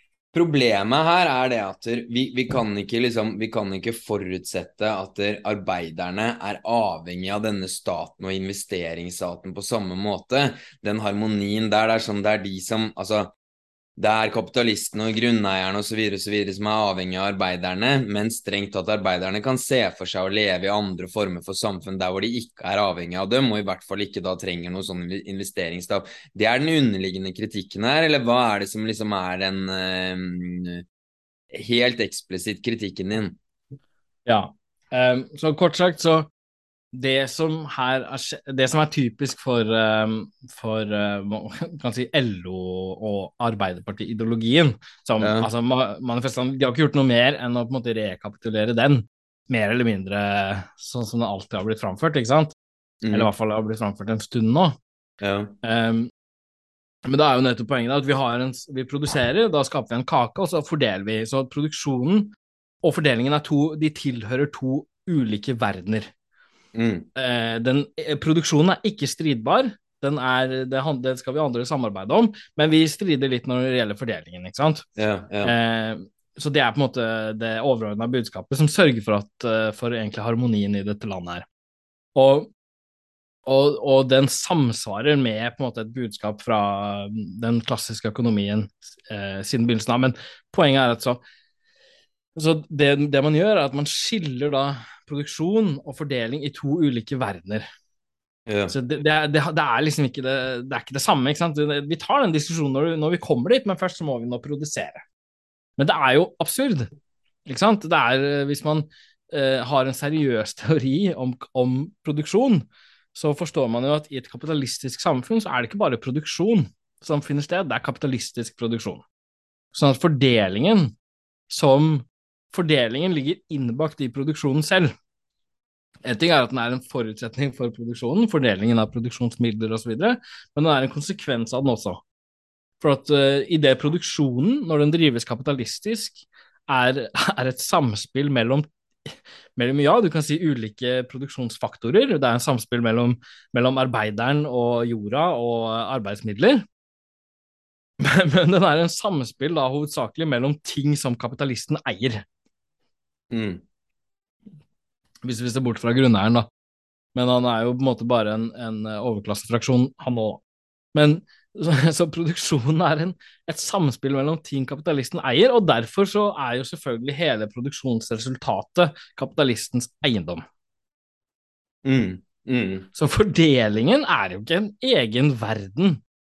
problemet her er det at vi, vi, kan liksom, vi kan ikke forutsette at arbeiderne er avhengig av denne staten og investeringsstaten på samme måte. Den harmonien der, det er sånn det er de som Altså det er kapitalistene og grunneierne osv. som er avhengig av arbeiderne, men strengt tatt arbeiderne kan se for seg å leve i andre former for samfunn der hvor de ikke er avhengig av dem, og i hvert fall ikke da trenger noe sånn investeringstap. Det er den underliggende kritikken her, eller hva er det som liksom er den uh, helt eksplisitt kritikken din? Ja, um, så kort sagt så det som er, det som er typisk for, for kan si LO og Arbeiderparti-ideologien som, ja. altså, De har ikke gjort noe mer enn å en måte rekapitulere den, mer eller mindre sånn som det alltid har blitt framført, ikke sant? Mm. Eller i hvert fall har blitt framført en stund nå. Ja. Um, men da er jo nettopp poenget at vi, en, vi, produserer, da skaper vi en kake, og så fordeler vi. Så produksjonen og fordelingen er to De tilhører to ulike verdener. Mm. Eh, den, eh, produksjonen er ikke stridbar. Den er, det, det, skal vi andre samarbeide om, men vi strider litt når det gjelder fordelingen, ikke sant. Ja, ja. Eh, så det er på en måte det overordna budskapet som sørger for, at, eh, for egentlig harmonien i dette landet her. Og og, og, den samsvarer med på en måte et budskap fra den klassiske økonomien eh, siden begynnelsen av. Men poenget er at så, så det, det, man gjør, er at man skiller da produksjon og fordeling i to ulike verdener. Ja. Så det, det, det, er liksom ikke det, det er ikke det samme. ikke sant? Vi tar den diskusjonen når, når, vi kommer dit, men først så må vi nå produsere. Men det er jo absurd. ikke sant? Det er, Hvis man eh, har en seriøs teori om, om produksjon, så forstår man jo at i et kapitalistisk samfunn så er det ikke bare produksjon som finner sted, det er kapitalistisk produksjon. Sånn at fordelingen som Fordelingen ligger innbakt i produksjonen selv. En ting er at den er en forutsetning for produksjonen, fordelingen av produksjonsmidler osv., men den er en konsekvens av den også. For at uh, i det produksjonen, når den drives kapitalistisk, er, er et samspill mellom mellom ja, du kan si ulike produksjonsfaktorer. Det er en samspill mellom, mellom arbeideren og jorda og arbeidsmidler. Men, men den er en samspill da hovedsakelig mellom ting som kapitalisten eier. Mm. Hvis vi ser bort fra grunneieren, da. Men han er jo på en måte bare en, en overklassefraksjon, han òg. Men så, så produksjonen er en, et samspill mellom ting kapitalisten eier, og derfor så er jo selvfølgelig hele produksjonsresultatet kapitalistens eiendom. Mm, mm. Så fordelingen er jo ikke en egen verden.